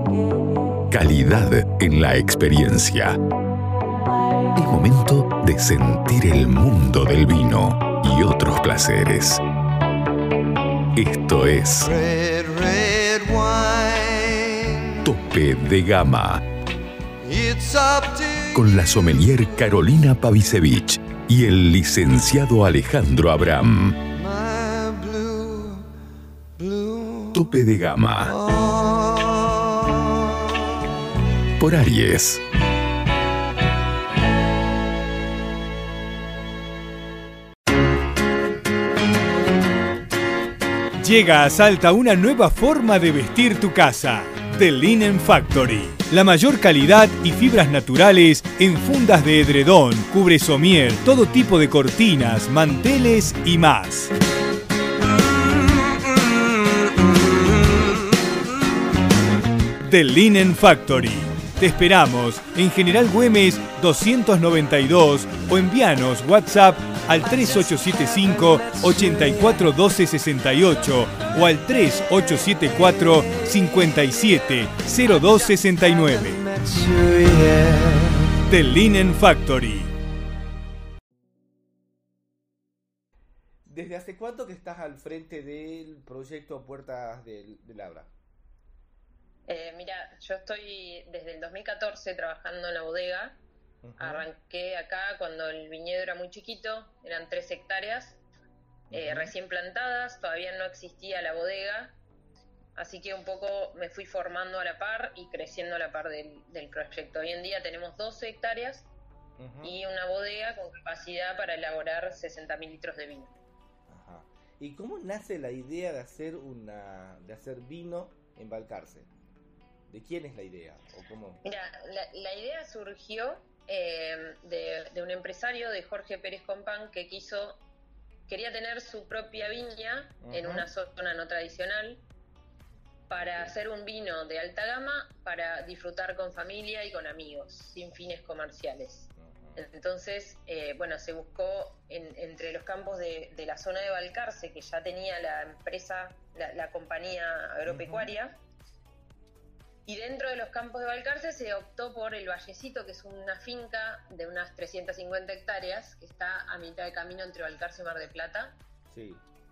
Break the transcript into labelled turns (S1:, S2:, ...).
S1: Calidad en la experiencia. Es momento de sentir el mundo del vino y otros placeres. Esto es
S2: Red, red wine.
S1: Tope de Gama
S2: It's up to
S1: con la sommelier Carolina Pavisevich y el licenciado Alejandro Abram. De Gama por Aries.
S3: Llega a Salta una nueva forma de vestir tu casa. The Linen Factory. La mayor calidad y fibras naturales en fundas de edredón, cubre somier, todo tipo de cortinas, manteles y más. The Linen Factory. Te esperamos en General Güemes 292 o envíanos WhatsApp al 3875 841268 o al 3874 570269.
S2: Luxury hair.
S3: The Linen Factory.
S4: ¿Desde hace cuánto que estás al frente del proyecto Puertas del, del Abra?
S5: Eh, mira, yo estoy desde el 2014 trabajando en la bodega. Arranqué acá cuando el viñedo era muy chiquito, eran tres hectáreas, eh, recién plantadas, todavía no existía la bodega, así que un poco me fui formando a la par y creciendo a la par del, del proyecto. Hoy en día tenemos 12 hectáreas y una bodega con capacidad para elaborar 60.000 litros de vino.
S4: Ajá. ¿Y cómo nace la idea de hacer una de hacer vino en Balcarce? ¿De quién es la idea? ¿O cómo?
S5: Mira, la, la idea surgió eh, de, de un empresario, de Jorge Pérez Compán, que quiso, quería tener su propia viña en una zona no tradicional para hacer un vino de alta gama para disfrutar con familia y con amigos, sin fines comerciales. Entonces, eh, bueno, se buscó en- entre los campos de, de la zona de Balcarce, que ya tenía la empresa, la, la compañía agropecuaria, y dentro de los campos de Balcarce se optó por el Vallecito, que es una finca de unas 350 hectáreas, que está a mitad de camino entre Balcarce y Mar de Plata,
S4: Sí.